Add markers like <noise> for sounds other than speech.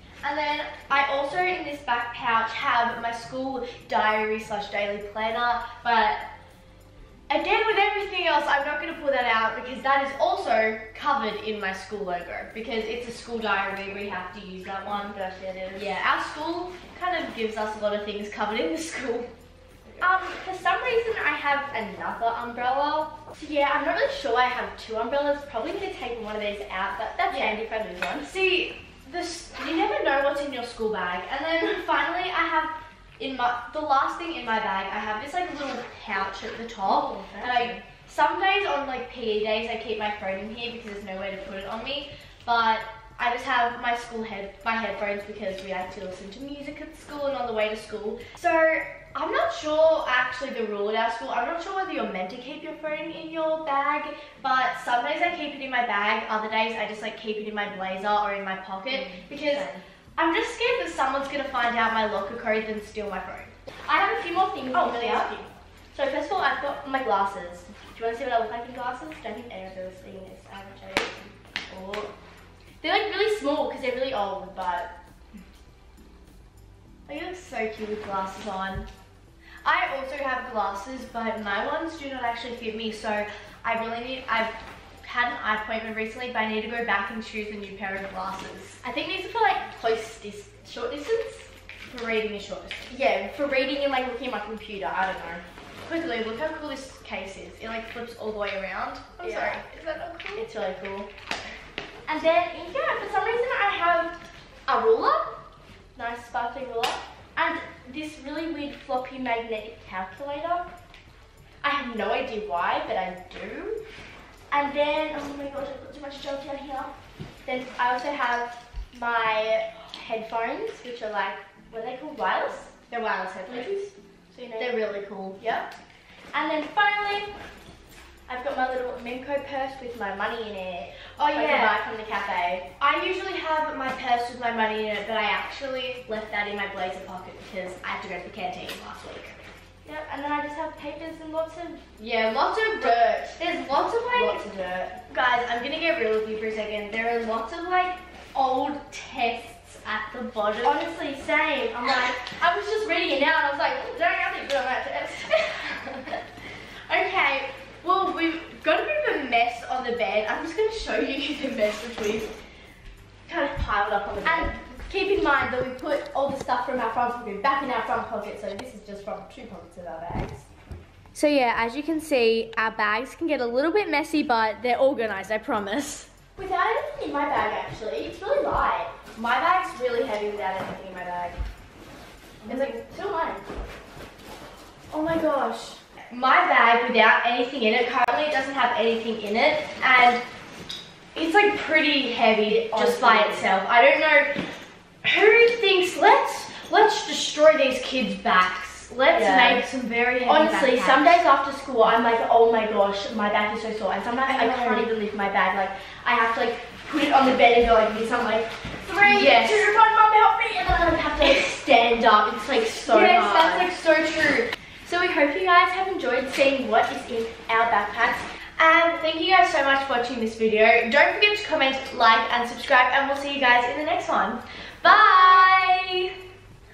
And then I also in this back pouch have my school diary slash daily planner, but again with everything else, I'm not going to pull that out because that is also covered in my school logo because it's a school diary. We have to use that one. It is. Yeah, our school kind of gives us a lot of things covered in the school. Um, for some reason I have another umbrella. So yeah, I'm not really sure I have two umbrellas. Probably need to take one of these out, but that's Yeah. handy if I lose one. See, this you never know what's in your school bag. And then finally, I have in my the last thing in my bag. I have this like little pouch at the top, Oh, and I some days on like PE days I keep my phone in here because there's nowhere to put it on me. But I just have my school head my headphones because we like to listen to music at school and on the way to school. So I'm not sure. Actually the rule at our school. I'm not sure whether you're meant to keep your phone in your bag, but some days I keep it in my bag. Other days I just like keep it in my blazer or in my pocket mm, because Same. I'm just scared that someone's gonna find out my locker code and steal my phone. I have a few more things Oh, really yeah. So first of all, I've got my glasses. Do you want to see what I look like in glasses? Don't think any of those seeing this. I haven't shown you. Oh. They're like really small because they're really old, but Oh, you look so cute with glasses on. I also have glasses, but my ones do not actually fit me, so I really need. I've had an eye appointment recently, but I need to go back and choose a new pair of glasses I think these are for like close dis- short distance. for reading a short distance. Yeah, for reading and like looking at my computer. I don't know. Quickly, look how cool this case is. It like flips all the way around. I'm Yeah. sorry. Is that not cool? It's really cool. And then here, for some reason, I have a ruler, nice sparkling ruler, and this really weird floppy magnetic calculator. I have no idea why, but I do. And then, oh my gosh, I've got too much junk down here. Then I also have my headphones, which are like, what are they called? Wireless? They're wireless headphones. So you know. They're really cool. Yep. And then finally, I've got my little Mimco purse with my money in it. Oh I can yeah. buy from the cafe. I usually have my purse with my money in it, but I actually left that in my blazer pocket because I had to go to the canteen last week. Yep. And then I just have papers and lots of Yeah, lots of dirt. There's lots of like Lots of dirt. Guys, I'm gonna get real with you for a second. There are lots of like old tests at the bottom. Honestly, same. I'm like, I was just reading it now and I was like, dang, I did good on that test. <laughs> <laughs> okay, well we've got a bit of a mess on the bed. I'm just gonna show you <laughs> the mess which we've kind of piled up on the bed. and keep in mind that we put all the stuff from our front pocket back in our front pocket, so this is just from two pockets of our bags. So yeah, as you can see, our bags can get a little bit messy, but they're organized, I promise. Without anything in my bag, actually, it's really light. my bag's really heavy without anything in my bag. It's like, still mine. Oh my gosh. My bag without anything in it, currently it doesn't have anything in it and it's like pretty heavy just by itself. I don't know who thinks let's let's destroy these kids' backs. Let's Yeah. make some very heavy Honestly, backpacks. some days after school, I'm like, oh my gosh, my back is so sore. And sometimes I I, can't even lift my bag. Like, I have to like put it on the bed and go like this. I'm like, three, Yes. two, one, mom, help me. And then I like, have to like stand up. It's like so yes, hard. that's like so true. We hope you guys have enjoyed seeing what is in our backpacks. And thank you guys so much for watching this video. Don't forget to comment, like, and subscribe, and we'll see you guys in the next one. Bye!